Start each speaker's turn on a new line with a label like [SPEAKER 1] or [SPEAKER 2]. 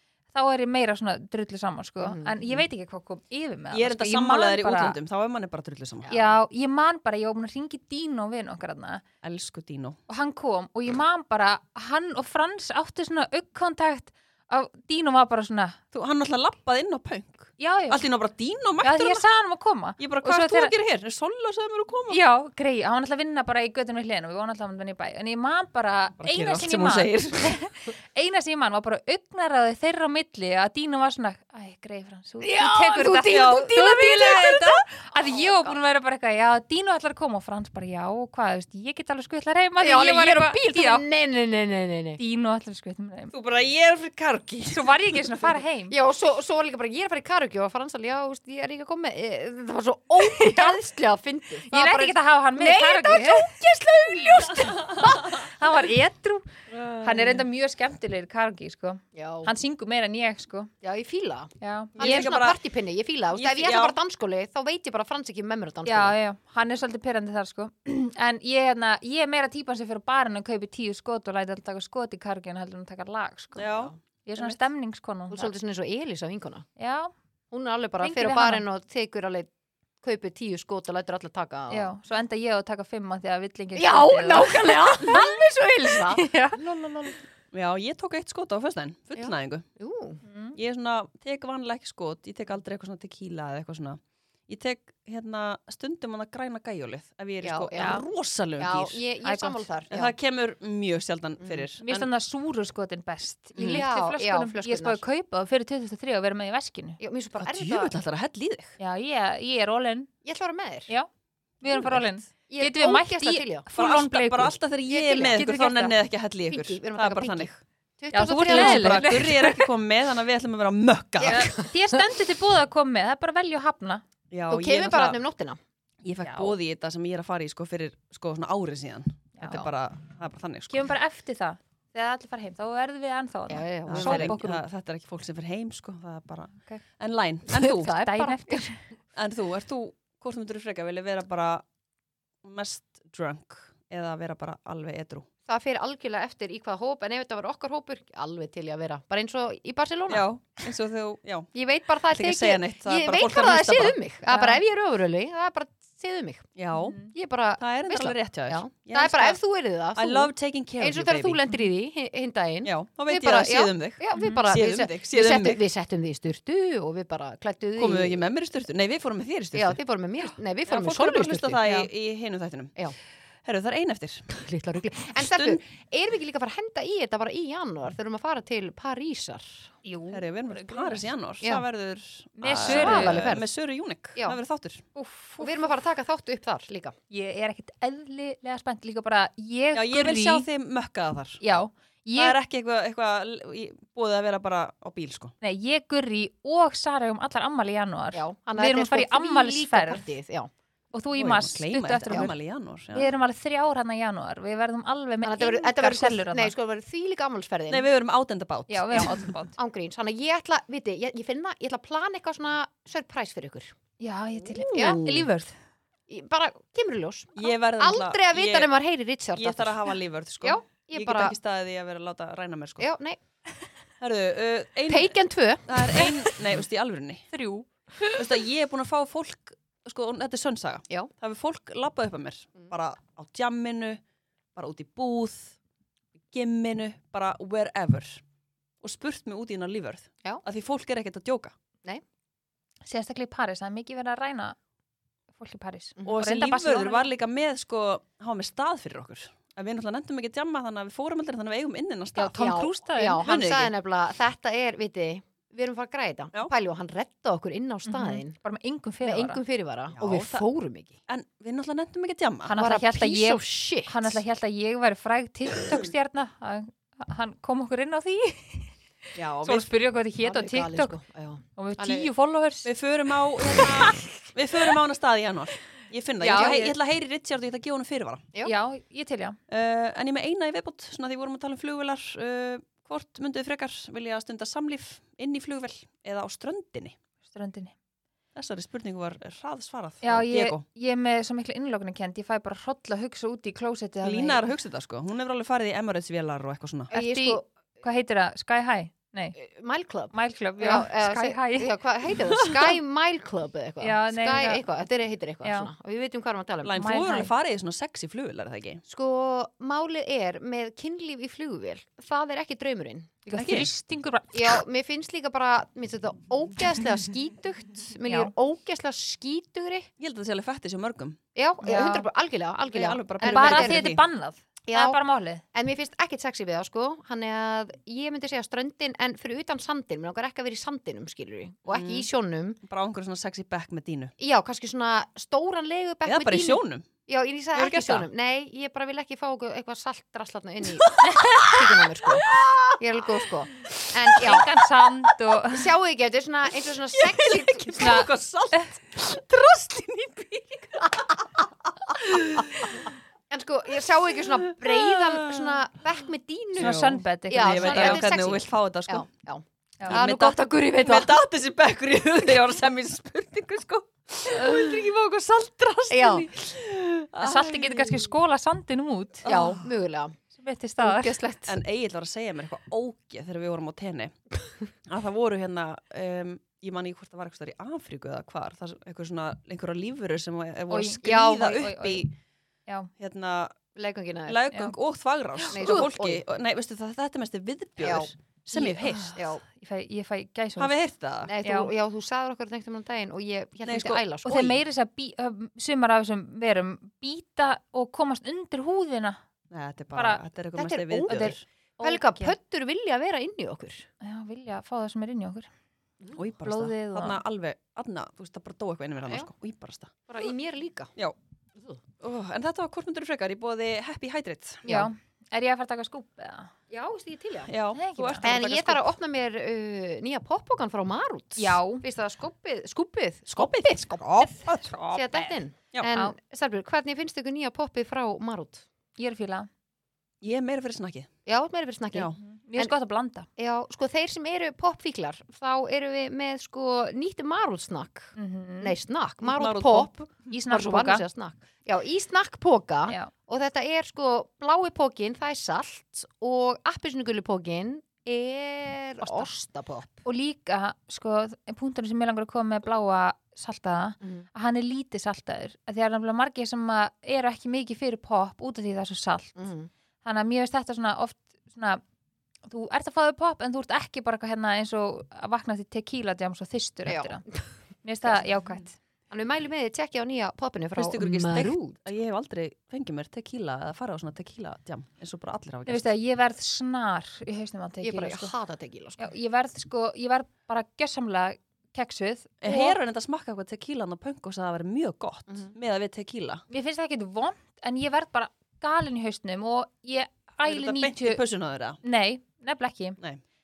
[SPEAKER 1] þá er ég meira svona drullu saman sko,
[SPEAKER 2] Mhm.
[SPEAKER 1] en ég veit ekki hvað kom yfir með
[SPEAKER 3] Ég er
[SPEAKER 1] sko.
[SPEAKER 3] þetta
[SPEAKER 1] man
[SPEAKER 3] sammálaðir í
[SPEAKER 1] bara-
[SPEAKER 3] útlöndum, þá er manni bara drullu saman.
[SPEAKER 1] Já, ég man bara, ég var búin að ringi Dino vinn okkar þarna
[SPEAKER 3] Elsku Dino.
[SPEAKER 1] og hann kom og ég man bara, hann og Frans áttu svona augkontakt og Dino var bara svona,
[SPEAKER 3] Þú, hann alltaf lappað inn á punk.
[SPEAKER 1] já, já,
[SPEAKER 3] Allt inn á bara Dino
[SPEAKER 1] já
[SPEAKER 3] mættur
[SPEAKER 1] því ég
[SPEAKER 3] hann.
[SPEAKER 1] sagði hann að koma
[SPEAKER 3] Ég bara,
[SPEAKER 1] Og
[SPEAKER 3] hvað
[SPEAKER 1] svo
[SPEAKER 3] er þú
[SPEAKER 1] þegar-
[SPEAKER 3] að gera hér? Sola sem eru að koma.
[SPEAKER 1] Já, greið, hann var alltaf að vinna bara í göttunum við hliðinu og við vonum alltaf að hann vinna í bæ en ég man bara,
[SPEAKER 3] Bara gerir
[SPEAKER 1] eina
[SPEAKER 3] allt
[SPEAKER 1] sinni
[SPEAKER 3] sem
[SPEAKER 1] man
[SPEAKER 3] hún segir.
[SPEAKER 1] eina sinni man var bara augnaraði þeirra á milli að Dínu var svona, æ, greið frans þú,
[SPEAKER 2] Já,
[SPEAKER 1] þú tekur
[SPEAKER 2] þú
[SPEAKER 1] þetta
[SPEAKER 2] díl-
[SPEAKER 1] Já,
[SPEAKER 2] þú dílar við
[SPEAKER 1] dílar við þetta að ég var búin að vera bara eitthvað, já, Dínu ætlar að koma og frans bara, já, hvað, þú veist, ég get alveg skvittlar heim að
[SPEAKER 2] Já, alveg, ég er á
[SPEAKER 1] bíl
[SPEAKER 2] Já, nei, nei, nei, nei, nei, nei.
[SPEAKER 1] Dínu ætlar að skvittlar heim
[SPEAKER 3] Þú bara, ég er fyrir kargi.
[SPEAKER 1] svo var ég ekki svona að fara heim
[SPEAKER 2] Já, og svo, svo var líka bara, ég er að fara í karaoke og fransal, já, þú veist, ég er ekki að koma með, e, það var svo ógæðslega að fyndi.
[SPEAKER 1] Ég er ekki að hafa hann með
[SPEAKER 2] Nei,
[SPEAKER 1] karaoke. Nei, þetta var ógæslega augljóst. hann var edru. Hann er enda mjög skemmtilegur karaoke, sko.
[SPEAKER 2] Já,
[SPEAKER 1] Hann syngur meira en ég, sko.
[SPEAKER 2] já, ég fíla. það.
[SPEAKER 1] Já,
[SPEAKER 2] Hann
[SPEAKER 3] Ég
[SPEAKER 2] er
[SPEAKER 3] líka
[SPEAKER 2] svona
[SPEAKER 3] bara-
[SPEAKER 2] partypinni, ég fíla. það. Þú
[SPEAKER 3] Ég
[SPEAKER 2] veist, ef ég
[SPEAKER 3] fí-
[SPEAKER 2] ætla
[SPEAKER 3] já.
[SPEAKER 2] bara að danskóli, þá veit ég bara að frans ekki er með mér að
[SPEAKER 1] já,
[SPEAKER 2] danskóli.
[SPEAKER 1] já, hann er svolítið pyrrandi þar sko En ég, hérna, ég er meira típan sem fyrir barinn og kaupi tíu skot og læti alltaf taka skot í kargi en heldur hann taka lag sko
[SPEAKER 3] Já.
[SPEAKER 1] Ég er svona stemningskona
[SPEAKER 2] Þú er svolítið svona eins og Elisa vinkona.
[SPEAKER 1] Já,
[SPEAKER 2] Hún er alveg bara
[SPEAKER 1] Hringdu
[SPEAKER 2] fyrir
[SPEAKER 1] í
[SPEAKER 2] á barinn og tekur alveg, kaupir tíu skot og lætur alla taka. og-
[SPEAKER 1] já, svo enda ég á að taka fimm að því að villingin
[SPEAKER 2] já, nákvæmlega. Alveg svo Elisa.
[SPEAKER 1] Já.
[SPEAKER 2] Lalalala.
[SPEAKER 3] Já, ég tók eitt skot á föstudaginn, fullnæðingu.
[SPEAKER 2] Jú,
[SPEAKER 3] Ég er svona, tek vanlega ekki skot, ég tek aldrei eitthvað svona tequila eða eitthvað svona. Ég tek hérna stundum hann að græna gæjólið ef ég er í
[SPEAKER 2] Já,
[SPEAKER 3] sko
[SPEAKER 2] já.
[SPEAKER 3] rosalegu
[SPEAKER 2] já,
[SPEAKER 3] gýr.
[SPEAKER 2] ég, ég
[SPEAKER 1] Æ,
[SPEAKER 2] er sammála
[SPEAKER 1] gott.
[SPEAKER 2] þar.
[SPEAKER 3] En
[SPEAKER 2] já.
[SPEAKER 3] það kemur mjög sjaldan fyrir.
[SPEAKER 1] Mér
[SPEAKER 3] En-
[SPEAKER 1] stann það súru skotin best Í
[SPEAKER 2] Mm.
[SPEAKER 1] litlu
[SPEAKER 2] Já, já,
[SPEAKER 1] flöskunum Ég
[SPEAKER 2] flöskurnar.
[SPEAKER 1] spáði að kaupa það fyrir 2003 og vera með í veskinu
[SPEAKER 2] Já, mér er svo bara
[SPEAKER 3] Það
[SPEAKER 2] erfitt
[SPEAKER 3] djöfull
[SPEAKER 2] að,
[SPEAKER 3] ætlar að hella í þig.
[SPEAKER 1] Já, ég, ég er ólinn
[SPEAKER 2] ég ætla að vera með þér.
[SPEAKER 1] Já, við erum bara ólinn
[SPEAKER 2] Ég er
[SPEAKER 1] Getum við mætt
[SPEAKER 2] ógeðslega
[SPEAKER 1] í
[SPEAKER 2] til í það.
[SPEAKER 1] full
[SPEAKER 3] Bara
[SPEAKER 1] on
[SPEAKER 3] alltaf,
[SPEAKER 1] bleiku?
[SPEAKER 3] bara alltaf þegar ég
[SPEAKER 2] til
[SPEAKER 3] er
[SPEAKER 2] í það.
[SPEAKER 3] með ykkur
[SPEAKER 2] Getur
[SPEAKER 3] þá
[SPEAKER 2] gert það?
[SPEAKER 3] nennið þið ekki að hella í ykkur.
[SPEAKER 2] Pinky, við
[SPEAKER 3] það
[SPEAKER 2] erum að
[SPEAKER 3] er
[SPEAKER 2] taka
[SPEAKER 3] bara
[SPEAKER 2] Pinky.
[SPEAKER 3] þannig.
[SPEAKER 1] Já, þú ert
[SPEAKER 3] Ég
[SPEAKER 2] 23
[SPEAKER 3] er
[SPEAKER 1] leiðileg.
[SPEAKER 2] ára.
[SPEAKER 3] bara, Gurri er ekki komið með, þannig að við ætlum að vera að mökka.
[SPEAKER 1] Þér stendur til búið að koma með, það er bara að velja og hafna
[SPEAKER 3] Já,
[SPEAKER 2] Þú
[SPEAKER 3] ég
[SPEAKER 2] kemur bara
[SPEAKER 3] náttúrulega-
[SPEAKER 2] hann um nóttina.
[SPEAKER 3] Ég fekk
[SPEAKER 1] Já.
[SPEAKER 3] bóð í þetta sem ég er að fara í sko fyrir sko svona árið síðan. Þetta
[SPEAKER 1] Já.
[SPEAKER 3] er bara, það er bara þannig sko.
[SPEAKER 1] kemum bara eftir það þegar allir fara heim, þá verðum við ennþá
[SPEAKER 2] Já,
[SPEAKER 1] þarna.
[SPEAKER 2] já, já.
[SPEAKER 3] Það
[SPEAKER 2] Sópa
[SPEAKER 3] er ekki,
[SPEAKER 2] okkur út.
[SPEAKER 3] það, þetta er ekki fólk sem fyrir heim sko, það er bara,
[SPEAKER 1] Ok.
[SPEAKER 3] en læn, en þú,
[SPEAKER 2] Það er
[SPEAKER 1] daginn
[SPEAKER 2] bara-
[SPEAKER 1] eftir
[SPEAKER 3] en þú, er þú, hvort myndur þú freka, vilja vera bara mest drunk eða vera bara alveg edru?
[SPEAKER 2] Það fyrir algjörlega eftir í hvaða hóp, en ef þetta var okkar hópur, alveg til ég að vera. Bara eins og í Barcelona.
[SPEAKER 3] Já, eins og þú, já,
[SPEAKER 2] Ég veit bara það
[SPEAKER 3] ætla ekki að segja neitt, það er
[SPEAKER 2] ég
[SPEAKER 3] bara
[SPEAKER 2] veit
[SPEAKER 3] fólk að
[SPEAKER 2] hvað það er
[SPEAKER 3] hlusta
[SPEAKER 2] séð
[SPEAKER 3] bara.
[SPEAKER 2] um mig. Það er bara
[SPEAKER 1] Já.
[SPEAKER 2] ef ég er öfurölu, það er bara séð um mig.
[SPEAKER 3] já,
[SPEAKER 2] Ég er bara,
[SPEAKER 3] Mhm. það er enda
[SPEAKER 2] Veistla.
[SPEAKER 3] alveg rétt hjá þér.
[SPEAKER 2] já.
[SPEAKER 3] Ég
[SPEAKER 2] Það er bara
[SPEAKER 3] elska-
[SPEAKER 2] ef þú erið það,
[SPEAKER 3] I
[SPEAKER 2] þú,
[SPEAKER 3] love taking care
[SPEAKER 2] eins
[SPEAKER 3] of
[SPEAKER 2] og
[SPEAKER 3] you,
[SPEAKER 2] þegar þú
[SPEAKER 3] baby.
[SPEAKER 2] lendir í því hi- hinn daginn.
[SPEAKER 3] Já, þá veit
[SPEAKER 2] Við
[SPEAKER 3] ég
[SPEAKER 2] bara-
[SPEAKER 3] að séð um þig.
[SPEAKER 2] Já, við bara,
[SPEAKER 3] Séð
[SPEAKER 2] við,
[SPEAKER 3] um
[SPEAKER 2] se-
[SPEAKER 3] þig,
[SPEAKER 2] við,
[SPEAKER 3] séð um
[SPEAKER 2] settum,
[SPEAKER 3] þig.
[SPEAKER 2] við settum því í sturtu og við bara klættum því.
[SPEAKER 3] Komum við ekki með mér í styrtu? Nei, við fórum með þér í styrtu.
[SPEAKER 2] Já, þið fórum með mér, nei við fórum
[SPEAKER 3] fólk
[SPEAKER 2] með
[SPEAKER 3] er bara
[SPEAKER 2] Sólu í
[SPEAKER 3] að hlusta
[SPEAKER 2] sturtu.
[SPEAKER 3] það í, í hinu þættinum.
[SPEAKER 2] Já.
[SPEAKER 3] Herru, það er ein eftir.
[SPEAKER 2] litla rugli. En
[SPEAKER 3] Stund-
[SPEAKER 2] Stefur, erum við ekki líka að fara að henda í þetta bara í janúar þegar við erum að fara til Parísar?
[SPEAKER 1] Jú,
[SPEAKER 3] Herri, við erum bara Paris í janúar,
[SPEAKER 2] Já.
[SPEAKER 3] það verður
[SPEAKER 1] Með
[SPEAKER 3] að-
[SPEAKER 1] Söru.
[SPEAKER 2] Svaðaleg ferð.
[SPEAKER 3] með Söru Júnik,
[SPEAKER 2] Já.
[SPEAKER 3] það verður þáttur
[SPEAKER 1] úff,
[SPEAKER 2] Og við erum að fara að taka þáttu upp þar líka.
[SPEAKER 1] ég er ekkit eðlilega spennt líka bara, ég,
[SPEAKER 3] Já, ég vil
[SPEAKER 1] Gurrí-
[SPEAKER 3] sjá þeim mökkaða þar
[SPEAKER 1] Já,
[SPEAKER 3] Það er
[SPEAKER 1] ég,
[SPEAKER 3] ekki eitthvað, eitthvað í- búið að vera bara á bíl sko
[SPEAKER 1] nei, ég gurri og Sara um allar ammali í janúar
[SPEAKER 2] Já, þannig
[SPEAKER 1] Við erum
[SPEAKER 2] þetta
[SPEAKER 1] að fara
[SPEAKER 2] er
[SPEAKER 1] í
[SPEAKER 2] sko
[SPEAKER 1] ammælisferð.
[SPEAKER 2] þvílíka partíið, Já,
[SPEAKER 1] og þú
[SPEAKER 3] Ó,
[SPEAKER 1] í
[SPEAKER 3] ég má
[SPEAKER 1] mass
[SPEAKER 3] gleyma
[SPEAKER 1] stuttu
[SPEAKER 3] þetta
[SPEAKER 1] eftir
[SPEAKER 3] er
[SPEAKER 1] um
[SPEAKER 3] afmæli í janúar já.
[SPEAKER 1] Við erum alveg þrjár hann í janúar, við verðum alveg
[SPEAKER 2] þannig að
[SPEAKER 1] með
[SPEAKER 2] þetta verður- þetta
[SPEAKER 1] engar
[SPEAKER 2] verður
[SPEAKER 1] sellur
[SPEAKER 2] sko-
[SPEAKER 1] hann
[SPEAKER 2] nei, sko, þetta verður þvílíka ammálsferðin
[SPEAKER 3] Nei, við erum átenda bát
[SPEAKER 1] Já, við erum allir bátt
[SPEAKER 2] ángríns, þannig að ég ætla, viti, ég, ég finna, ég ætla að plana eitthvað svona surprise fyrir ykkur.
[SPEAKER 1] Já, ég til
[SPEAKER 2] Já.
[SPEAKER 1] Lífvörð
[SPEAKER 2] Ég, bara, kemur í ljós.
[SPEAKER 3] Ég verð
[SPEAKER 2] Aldrei að vita
[SPEAKER 3] ég,
[SPEAKER 2] nema maður heyri Richard.
[SPEAKER 3] Ég þarf
[SPEAKER 2] aftur.
[SPEAKER 3] að hafa lífvörð sko
[SPEAKER 2] Já,
[SPEAKER 3] Ég,
[SPEAKER 2] ég,
[SPEAKER 3] get
[SPEAKER 2] bara,
[SPEAKER 3] ekki staðið í að vera að láta ræna mér sko
[SPEAKER 2] já, nei,
[SPEAKER 3] Herðu, uh, ein,
[SPEAKER 2] Pagan 2,
[SPEAKER 3] það er ein Nei, þú veist, í alvörinni
[SPEAKER 1] Þrjú
[SPEAKER 3] Þú veist að ég er búin að fá fólk sko, og þetta er sönnsaga
[SPEAKER 2] Já. Mm.
[SPEAKER 3] það hefur fólk labbað upp að mér bara á djamminu, bara út í búð gimminu, bara wherever og spurt mig út í hennar líförð
[SPEAKER 2] Já. Mm.
[SPEAKER 3] að því fólk er ekkert að djóka
[SPEAKER 1] sérstaklega í París, það er mikið verið að ræna fólk í París
[SPEAKER 2] Mhm.
[SPEAKER 3] og þessi
[SPEAKER 1] reyndar
[SPEAKER 3] líförður
[SPEAKER 1] Barcelona
[SPEAKER 3] var
[SPEAKER 1] líka.
[SPEAKER 3] líka með sko, hafa með stað fyrir okkur að við náttúrulega nefndum ekki að djamma þannig að við fórum aldrei þannig að við eigum inn innan
[SPEAKER 2] Já,
[SPEAKER 3] stað
[SPEAKER 2] Tom Cruise já, hann
[SPEAKER 3] Munið
[SPEAKER 2] sagði
[SPEAKER 3] ekki.
[SPEAKER 2] nefnilega, þetta er, viti, við erum að fara að
[SPEAKER 3] Já.
[SPEAKER 2] græða
[SPEAKER 3] Mhm.
[SPEAKER 2] þetta. Pæli og hann retta okkur inn á staðin
[SPEAKER 1] Mhm. bara með engum
[SPEAKER 2] með
[SPEAKER 1] fyrirvara
[SPEAKER 2] engum fyrirvara
[SPEAKER 3] Já,
[SPEAKER 2] og við
[SPEAKER 3] það-
[SPEAKER 2] fórum ekki.
[SPEAKER 3] en við náttúrulega nefndum ekki að djamma
[SPEAKER 1] Hann
[SPEAKER 2] Bara
[SPEAKER 1] alltaf hélt að
[SPEAKER 2] piece
[SPEAKER 1] ég-
[SPEAKER 2] of shit.
[SPEAKER 1] hann alltaf held að ég væri fræg TikTok-stjarna að- hann kom okkur inn á því
[SPEAKER 2] Já,
[SPEAKER 1] svo hann spurði okkur hvað þetta hétt á
[SPEAKER 2] Alveg galið,
[SPEAKER 1] TikTok
[SPEAKER 2] sko. Já.
[SPEAKER 1] og við
[SPEAKER 2] Hann er-
[SPEAKER 1] tíu followers
[SPEAKER 3] við förum á hérna, við förum á hennar stað í janúar ég finn það,
[SPEAKER 2] Já,
[SPEAKER 3] ég, ætla, að
[SPEAKER 2] ég-
[SPEAKER 3] hei- ég ætla að heyri Richard og ég ætla að gefa hennar fyrirvara
[SPEAKER 2] Já.
[SPEAKER 1] já, ég til já
[SPEAKER 3] Uh, en ég með eina í viðbútt, svona því vorum að tala um flugvelar, uh, hvort mynduðu frekar vilja stunda samlíf inn í flugvel eða á ströndinni?
[SPEAKER 1] ströndinni
[SPEAKER 3] Þessari spurningu var hraðsvarað
[SPEAKER 1] Já,
[SPEAKER 2] Sko,
[SPEAKER 3] frá
[SPEAKER 1] ég,
[SPEAKER 3] Diego.
[SPEAKER 1] ég er með svo miklu innlókunarkend, ég fæ bara hrolla að hugsa út í klósetti.
[SPEAKER 3] Lína er að hugsa þetta sko, hún hefur alveg farið í Emirates vélar og eitthvað svona.
[SPEAKER 2] Ég
[SPEAKER 1] Ertu í,
[SPEAKER 2] sko,
[SPEAKER 1] hvað heitir það? Sky High? Nei,
[SPEAKER 2] Mile Club
[SPEAKER 1] Mile Club, já,
[SPEAKER 2] eða
[SPEAKER 1] Sky
[SPEAKER 2] se-
[SPEAKER 1] High.
[SPEAKER 2] Eh, já, hvað heitir það? Sky Mile Club eða eitthvað
[SPEAKER 1] Já, nei,
[SPEAKER 2] Sky
[SPEAKER 1] já.
[SPEAKER 2] eitthvað, þetta er, heitir eitthvað
[SPEAKER 1] Já.
[SPEAKER 2] svona. og við veitum hvað við erum að tala um
[SPEAKER 3] Læn, þú
[SPEAKER 1] Mile
[SPEAKER 3] hefur
[SPEAKER 1] high.
[SPEAKER 3] alveg farið í svona sexy flugvél, er það ekki?
[SPEAKER 2] Sko, málið er með kynlíf í flugvél, það er ekki draumurinn.
[SPEAKER 3] Ekki?
[SPEAKER 1] Þrýstingur bara.
[SPEAKER 2] Já, mér finnst líka bara, mér finnst þetta ógeðslega skítugt, mér
[SPEAKER 1] Já.
[SPEAKER 2] líður ógeðslega skítugri.
[SPEAKER 3] Ég held að það sé alveg fætti sér mörgum.
[SPEAKER 2] Já,
[SPEAKER 1] Já.
[SPEAKER 2] já. 100% algjörlega, algjörlega.
[SPEAKER 3] alveg bara
[SPEAKER 2] en,
[SPEAKER 3] pínu
[SPEAKER 1] Bara
[SPEAKER 2] þetta
[SPEAKER 1] að
[SPEAKER 2] er,
[SPEAKER 1] þetta er bannað.
[SPEAKER 2] já,
[SPEAKER 1] Það er bara málið.
[SPEAKER 2] en mér finnst ekkert sexy við það, sko. Hann er að, ég myndi segja ströndin, en fyrir utan sandin, mér langar ekki að vera í sandinum, skilur við, og
[SPEAKER 3] Mm.
[SPEAKER 2] ekki í sjónum.
[SPEAKER 3] Bara á einhverju svona sexy back með dínu.
[SPEAKER 2] Já, kannski svona stóran legubekk
[SPEAKER 3] Eða bara í sjónum.
[SPEAKER 2] Já, ég
[SPEAKER 3] Hefur
[SPEAKER 2] sagði ekki
[SPEAKER 3] gert það?
[SPEAKER 2] sjónum. Nei, ég bara vil ekki fá okkur eitthvað saltdraslatna inn í tíkuna mér, sko. Ég er alveg góð, sko. En já,
[SPEAKER 1] Engan sand og...
[SPEAKER 2] sjáu ekki, þetta er svona eins og svona sexy, svona,
[SPEAKER 3] Eitthvað salt. Drastlinn í bíl.
[SPEAKER 2] en sko, ég sjáu ekki svona breiðan, svona bekk með dínu.
[SPEAKER 1] Svona
[SPEAKER 3] Já.
[SPEAKER 1] sunbed
[SPEAKER 2] Já,
[SPEAKER 3] Ég
[SPEAKER 1] eitthvað.
[SPEAKER 3] veit
[SPEAKER 2] svona-
[SPEAKER 3] alveg
[SPEAKER 2] þetta er
[SPEAKER 3] hvernig
[SPEAKER 2] sexy.
[SPEAKER 3] þú vilt fá þetta
[SPEAKER 2] Já,
[SPEAKER 3] sko.
[SPEAKER 2] já.
[SPEAKER 1] Já.
[SPEAKER 2] Það er nú
[SPEAKER 3] Mér
[SPEAKER 2] gott að gurri veit
[SPEAKER 3] Mér
[SPEAKER 2] það.
[SPEAKER 3] datt þessi bekkur í hug þegar ég var að semja þessa spurningu sko. Þú vildir ekki fá okkur saltdrastlinn
[SPEAKER 2] Já.
[SPEAKER 3] í.
[SPEAKER 1] En salti getur kannski skóla sandinum út.
[SPEAKER 2] Já,
[SPEAKER 3] Ah.
[SPEAKER 2] mögulega.
[SPEAKER 1] Sem betur staðar.
[SPEAKER 2] Ógeðslegt.
[SPEAKER 3] En Egil var að segja mér eitthvað ógeð þegar við vorum á tenni að það voru hérna um, ég man ekki hvort það var eitthvað í Afríku eða hvar, það er eitthvað svona einhverja lífuru sem var- voru að
[SPEAKER 1] Oj,
[SPEAKER 3] skrýða
[SPEAKER 1] já, oj, oj,
[SPEAKER 3] upp í
[SPEAKER 1] Já.
[SPEAKER 3] hérna
[SPEAKER 2] Leikungina þér.
[SPEAKER 3] laugöng og þvagrás
[SPEAKER 2] Nei,
[SPEAKER 3] og
[SPEAKER 2] svo-
[SPEAKER 3] fólki, og, nei veistu það, þetta er mest viðbjör
[SPEAKER 2] Já.
[SPEAKER 3] sem ég hef heyrst
[SPEAKER 2] Já.
[SPEAKER 1] Ég fæ, ég fæ gæsum.
[SPEAKER 3] hafið heyrt það?
[SPEAKER 2] Nei, þú, já, þú sagður okkur þetta einhvern veginn um daginn og ég held
[SPEAKER 3] Nei,
[SPEAKER 2] ekki
[SPEAKER 3] sko,
[SPEAKER 2] að æla, sko.
[SPEAKER 1] Og þeir meiri þess að bí, um, sumar af þessum verum býta og komast undir húðina.
[SPEAKER 3] Nei, þetta er bara,
[SPEAKER 1] Bara-
[SPEAKER 3] þetta er eitthvað
[SPEAKER 2] Þetta
[SPEAKER 3] mest
[SPEAKER 2] er
[SPEAKER 3] viðbjör
[SPEAKER 2] ógeð. Helga,
[SPEAKER 1] Ógeð.
[SPEAKER 2] pöttur vilja vera inn í okkur.
[SPEAKER 1] Já, vilja fá það sem er inn í okkur.
[SPEAKER 3] og ég bara
[SPEAKER 1] Blóðið og-
[SPEAKER 3] þarna alveg, þarna, þú veist það bara dó eitthvað innum mér hann
[SPEAKER 2] Já.
[SPEAKER 3] sko, og ég bara Oh,
[SPEAKER 2] Bara í mér líka.
[SPEAKER 3] en þetta var hvort myndur frekar, ég bóði Happy Hydrate
[SPEAKER 1] Já. Er ég að fara að taka skúp eða?
[SPEAKER 2] Já, stíði til það.
[SPEAKER 3] Já,
[SPEAKER 1] Það er ekki
[SPEAKER 3] þú
[SPEAKER 1] bara-
[SPEAKER 3] ert að
[SPEAKER 2] En
[SPEAKER 3] taka
[SPEAKER 2] ég
[SPEAKER 3] skóp.
[SPEAKER 2] þarf að opna mér uh, nýja poppokan frá Marút.
[SPEAKER 1] Já.
[SPEAKER 2] Fyrst það skúpið, skúpið,
[SPEAKER 3] Skoppið Skoppið
[SPEAKER 2] séða dættinn.
[SPEAKER 3] sko. Já.
[SPEAKER 2] En,
[SPEAKER 1] Já.
[SPEAKER 2] Starbjörn, hvernig finnst ykkur nýja poppið frá Marút?
[SPEAKER 1] Ég er fíla.
[SPEAKER 3] Ég er meira fyrir snakkið
[SPEAKER 2] Já, meira fyrir snakki.
[SPEAKER 3] Já.
[SPEAKER 1] Mér
[SPEAKER 2] En-
[SPEAKER 1] er sko gott að blanda.
[SPEAKER 2] Já, sko þeir sem eru popfíklar, þá eru við með sko nýtt Marút-snakk.
[SPEAKER 1] Mm -hmm.
[SPEAKER 2] Nei, snakk,
[SPEAKER 3] Mhm. Marút
[SPEAKER 2] Marút-pop.
[SPEAKER 1] í
[SPEAKER 2] Var svo
[SPEAKER 1] snakkbóka.
[SPEAKER 2] vanur að segja snakk. Já, í snakkpoka
[SPEAKER 1] Já.
[SPEAKER 2] og þetta er sko blái pókin, það er salt og appisnugullu pókin er
[SPEAKER 1] Osta.
[SPEAKER 2] ostapopp.
[SPEAKER 1] Og líka, sko, punktunum sem ég langar að koma með bláa saltaða,
[SPEAKER 2] Mm.
[SPEAKER 1] að hann er lítið saltaður. Af Því að það er nefnilega margir sem að eru ekki mikið fyrir pop út af því það er svo salt.
[SPEAKER 3] Mhm.
[SPEAKER 2] Mm.
[SPEAKER 1] Þannig að mér veist þetta svona oft svona, þú ert að fáðu pop en þú ert ekki bara eitthvað hérna eins og að vakna því tequila jams og þystur
[SPEAKER 2] Já. Mm.
[SPEAKER 1] eftir það. Mér veist það jákvæmt.
[SPEAKER 2] Þannig við mælum með því að tekja á nýja popinu frá
[SPEAKER 3] Finnst ykkur ekki steikt?
[SPEAKER 2] Marút.
[SPEAKER 3] að ég hef aldrei fengið mér tequila eða farið á svona tequila jam eins og bara allir hafa
[SPEAKER 1] Ég veist það, ég verð snar í hausnum að
[SPEAKER 2] Ég bara,
[SPEAKER 1] tequila.
[SPEAKER 2] ég
[SPEAKER 1] Sko.
[SPEAKER 2] hata tequila, sko.
[SPEAKER 1] Já, ég verð sko, ég verð bara gjössamlega keksuð.
[SPEAKER 3] En
[SPEAKER 1] og-
[SPEAKER 3] hér er þetta smakka eitthvað tequilan og pönk og það að vera mjög gott
[SPEAKER 2] Mhm.
[SPEAKER 3] með að við tequila
[SPEAKER 1] Mér finnst það ekki vond en ég verð bara galin í hausnum og ég æli
[SPEAKER 3] Er þetta beint í
[SPEAKER 1] 90
[SPEAKER 3] pössun á þeirra?
[SPEAKER 1] Nei, nefnilega ekki.
[SPEAKER 3] Nei.